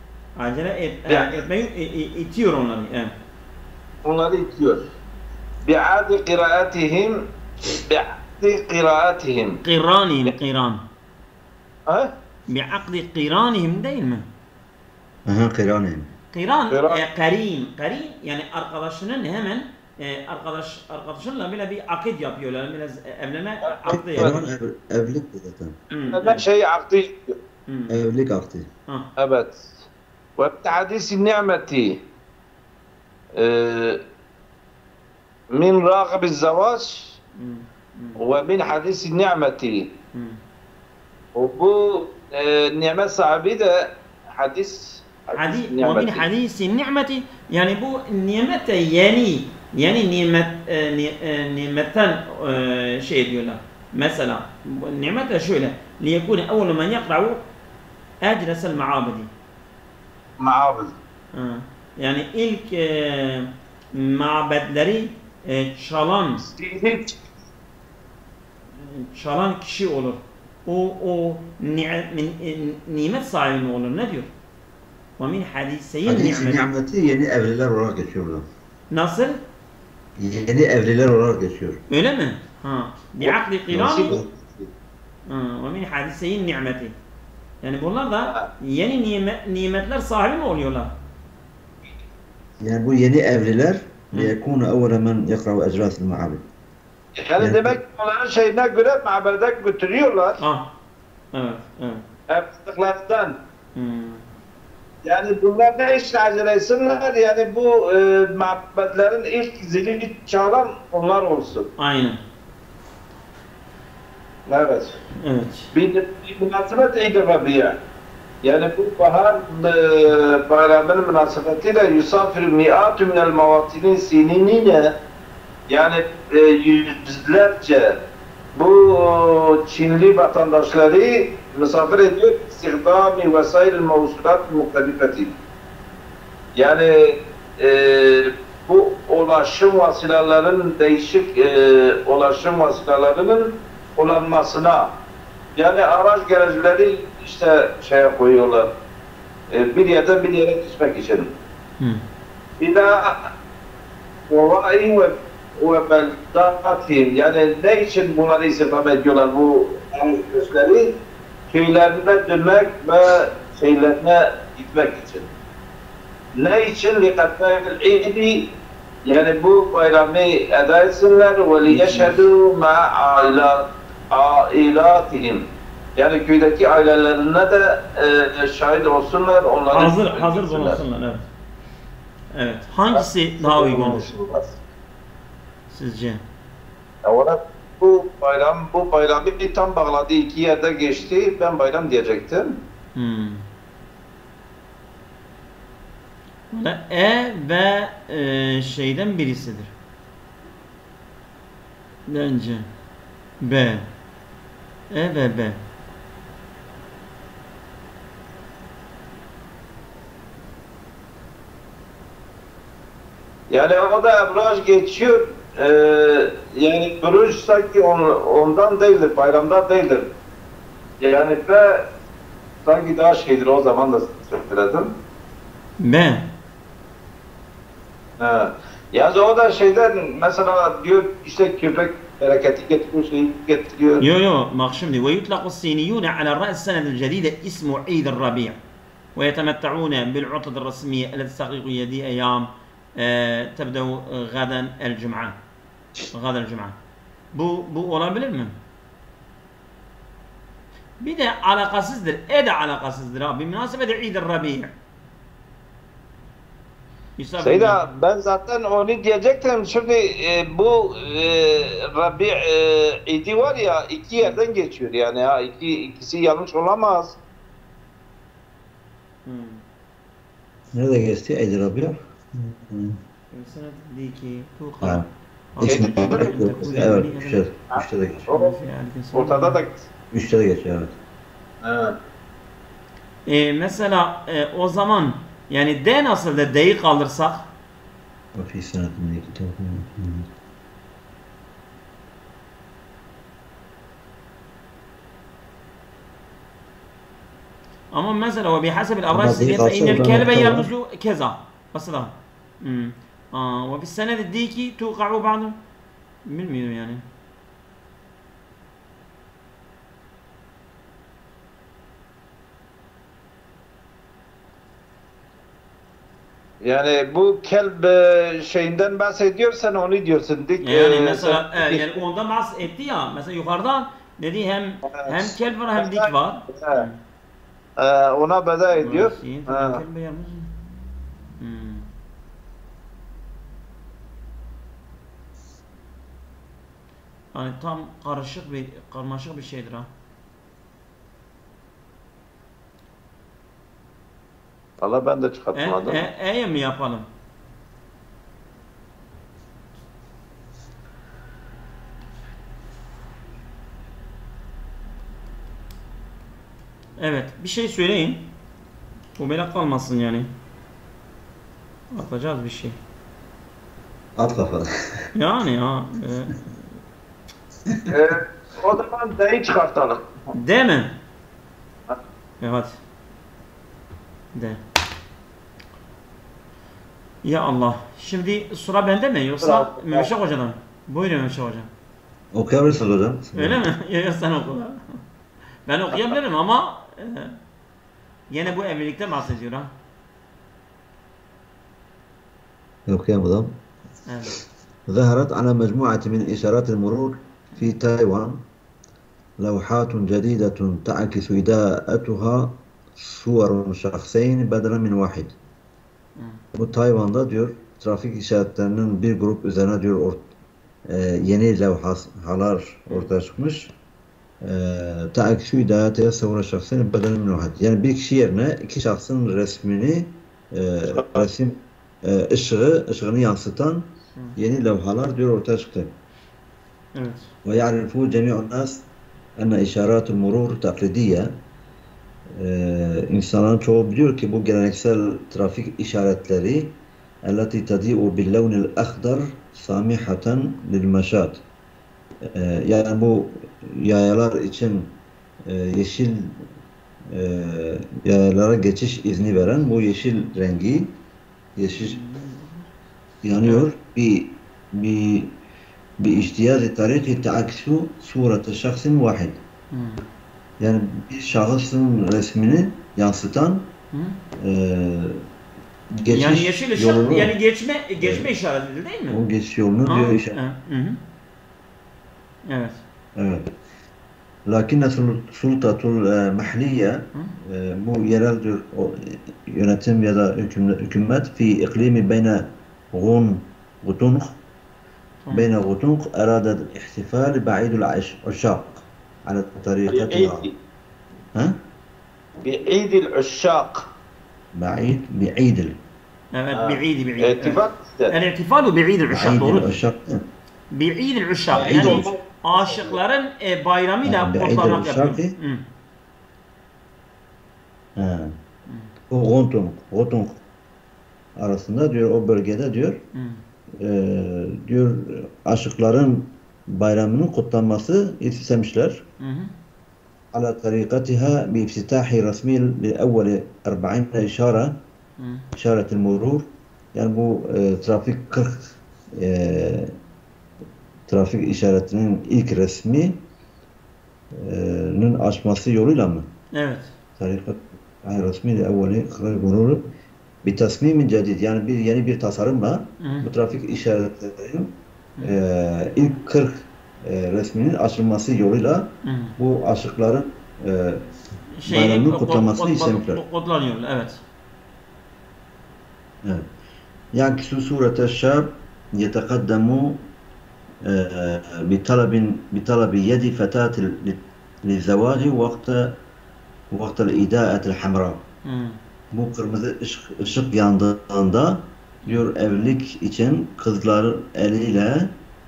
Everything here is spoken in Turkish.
Acele et, Yani. etmeyi e, e, itiyor onları. Evet. Onları itiyor. Bi'adi kıraatihim bi'adi kıraatihim. Kıranihim, kıran. Ha? Bi'akdi kıranihim değil mi? Aha kıraneyim. Kıran, Kıran. e, karin. Karin yani arkadaşının hemen e, arkadaş arkadaşınla bile bir akit yapıyorlar. Biraz evlenme akdi yapıyorlar. ev, evlilik bu zaten. Neden evet. şey akdı Hı, Evlilik akdi. Evet. Ve hadisi nimeti آه، من راغب الزواج ومن حديث النعمة. وبو آه، النعمة صعبة حديث حديث ومن حديث النعمة يعني بو نعمة يعني يعني نعمة آه، نعمة شيء يقول مثلا نعمة شعلة ليكون أول من يقرأ أجلس المعابد. معابد. آه. Yani ilk e, mabedleri e, çalan çalan kişi olur. O o ni, min, e, nimet sahibi olur? Ne diyor? Ve min hadiseyin nimet. nimeti yeni evliler olarak geçiyor burada. Nasıl? Yeni evliler olarak geçiyor. Öyle mi? Ha. Bi'akli qirani Nasıl? Ha, ve min hadiseyin nimeti. Yani bunlar da yeni nimet, nimetler sahibi mi oluyorlar? Yani bu yeni evliler liyekûne evvele men yakra'u ecrâsil ma'abid. Yani Evet. demek ki onların şeyine göre mabede götürüyorlar. Ah. Evet, evet. Yaptıklarından. Hmm. Yani bunlar ne işle acele etsinler? Yani bu e, mabedlerin ilk zilini çalan onlar olsun. Aynen. Evet. Evet. Bir, bir münasebet Eid-i Rabi'a. Yani bu bahar e, bayramının münasebetiyle yusafir mi'atü minel mavatinin sininiyle yani e, yüzlerce bu Çinli vatandaşları misafir ediyor istihdami vesaire mevsulat muhtelifeti. Yani e, bu ulaşım vasilelerinin değişik e, ulaşım vasilelerinin kullanmasına yani araç garajları işte şeye koyuyorlar. E, bir yerden bir yere gitmek için. İla ovain ve ve beldatin yani ne için bunları istifam ediyorlar bu hani alışverişleri? Köylerine dönmek ve şeylerine gitmek için. Ne için? لِقَتَّهِ idi yani bu bayramı eda etsinler ve liyeşhedû ma ailatihim yani köydeki ailelerine de e, şahit olsunlar onları Hazır, hazır bulunsunlar. Evet. Evet. Hangisi daha uygundur sizce? Olarak bu bayram bu bayramı bir tam bağladı iki yerde geçti ben bayram diyecektim. Hmm. Böyle E ve e, şeyden birisidir. Bence. B. E ve B. Yani orada ebraj geçiyor. Ee, yani duruş sanki on, ondan değildir, bayramda değildir. Yani fe sanki daha şeydir o zaman da söyledim. Ne? Ee, ha. Yani o da şeyden mesela diyor işte köpek bereketi getiriyor, şeyi getiriyor. Yo yo bak şimdi ve yutlaku siniyune ala ra's senedil cedide ismu Eid-i Rabi' ve yetemetta'une bil utad-i el-sakiku yedi eyyam ee, tebdev gaden el cum'a. Gaden el cum'a. Bu, bu olabilir mi? Bir de alakasızdır. E de alakasızdır abi. Münasebe de İd-i Rabi'i. Seyda ben zaten onu diyecektim. Şimdi e, bu e, Rabi e, idi var ya iki yerden geçiyor yani ya iki ikisi yanlış olamaz. Hmm. Nerede geçti Edi Rabi? سنة ذيك توقع evet, üçte, üçte de geç. Ortada da. Üçte de geç, evet. Evet. Ee, mesela e, o zaman yani D nasıl da D'yi kalırsak? Fi sanatın değil. Ama mesela ve bihasebil avrasi fe inel kelbe yermuzu keza. Mesela. امم اه وفي السند الديكي توقع بعضهم bilmiyorum yani. Yani bu kelp e, şeyinden bahsediyorsan onu diyorsun. Dik, yani e, mesela e, yani ondan bahsetti ya. Mesela yukarıda dedi hem evet. hem kelp var hem dik var. Evet. Ee, ona beda ediyor. Evet. Yani tam karışık bir karmaşık bir şeydir ha. Valla ben de çıkartmadım. E, e, e mi yapalım? Evet. Bir şey söyleyin. Bu melek kalmasın yani. Atacağız bir şey. At kafanı. Yani ya. E... Ee, o zaman D'yi çıkartalım. D mi? E hadi. D. Ya Allah. Şimdi sıra bende mi yoksa Memişak Hoca'dan? Buyurun Memişak Hoca. Okuyabilirsin hocam. Öyle mi? Ya sen oku. Ben okuyabilirim ama e, yine bu evlilikte bahsediyor ha. Okuyamadım. Evet. ظهرت على مجموعة من إشارات المرور في تايوان لوحات جديدة تعكس إداءتها suvarun şahseyn bedelen min vahid. Bu Tayvan'da diyor trafik işaretlerinin bir grup üzerine diyor or, e, yeni levhalar ortaya çıkmış. E, Ta'aksü idayete savura şahseyn bedelen min. Yani bir kişi yerine iki şahsın resmini e, resim e, ışığı, ışığını yansıtan hmm. yeni levhalar diyor ortaya çıktı evet. ويعرف جميع الناس أن إشارات المرور تقليدية ee, insanların çoğu biliyor ki bu geleneksel trafik işaretleri التي تضيء باللون الأخضر سامحة للمشاة yani bu yayalar için e, yeşil e, yayalara geçiş izni veren bu yeşil rengi yeşil yanıyor. Bir bir باجتياز الطريق تعكس صورة شخص واحد. Yani bir şahısın resmini yansıtan hmm. e, geçiş yani yeşil ışık yolunu, yani geçme geçme evet. işaretidir değil mi? O geçiş yolunu ha. diyor işaret. Hı hı. Evet. Evet. Lakin sultatul e, mahliye e, bu yerel diyor, o, yönetim ya da hükümet, hükümet fi iklimi beyne gun gutunh بين غوتونق أراد الاحتفال بعيد العشاق على طريقتها ها؟ بعيد العشاق بعيد بعيد آه. بعيد بعيد الاحتفال بعيد العشاق بعيد العشاق بعيد العشاق yani aşıkların e, bayramıyla yani, kutlamak yapıyor. Ha. O Gontung, Gontung arasında diyor o bölgede diyor. Hmm. e, diyor aşıkların bayramının kutlanması istemişler. Ala tarikatiha bi iftitahi resmi li evvel 40 işare işaretil murur yani bu e, trafik 40 e, trafik işaretinin ilk resmi e, nın açması yoluyla mı? Evet. Tarikat resmi de evveli kırar gururu tasmimin cedid yani bir yeni bir tasarımla bu trafik işaretlerinin e, ilk 40 e, resminin açılması yoluyla bu aşıkların e, Şeyi bayramını kut- kutlamasını kut- istemişler. Kutlanıyor evet. Evet. صورة الشاب يتقدم آه، بطلب بطلب يد فتاة للزواج وقت وقت الإداءة الحمراء. bu kırmızı ışık, ışık yandığında diyor evlilik için kızlar eliyle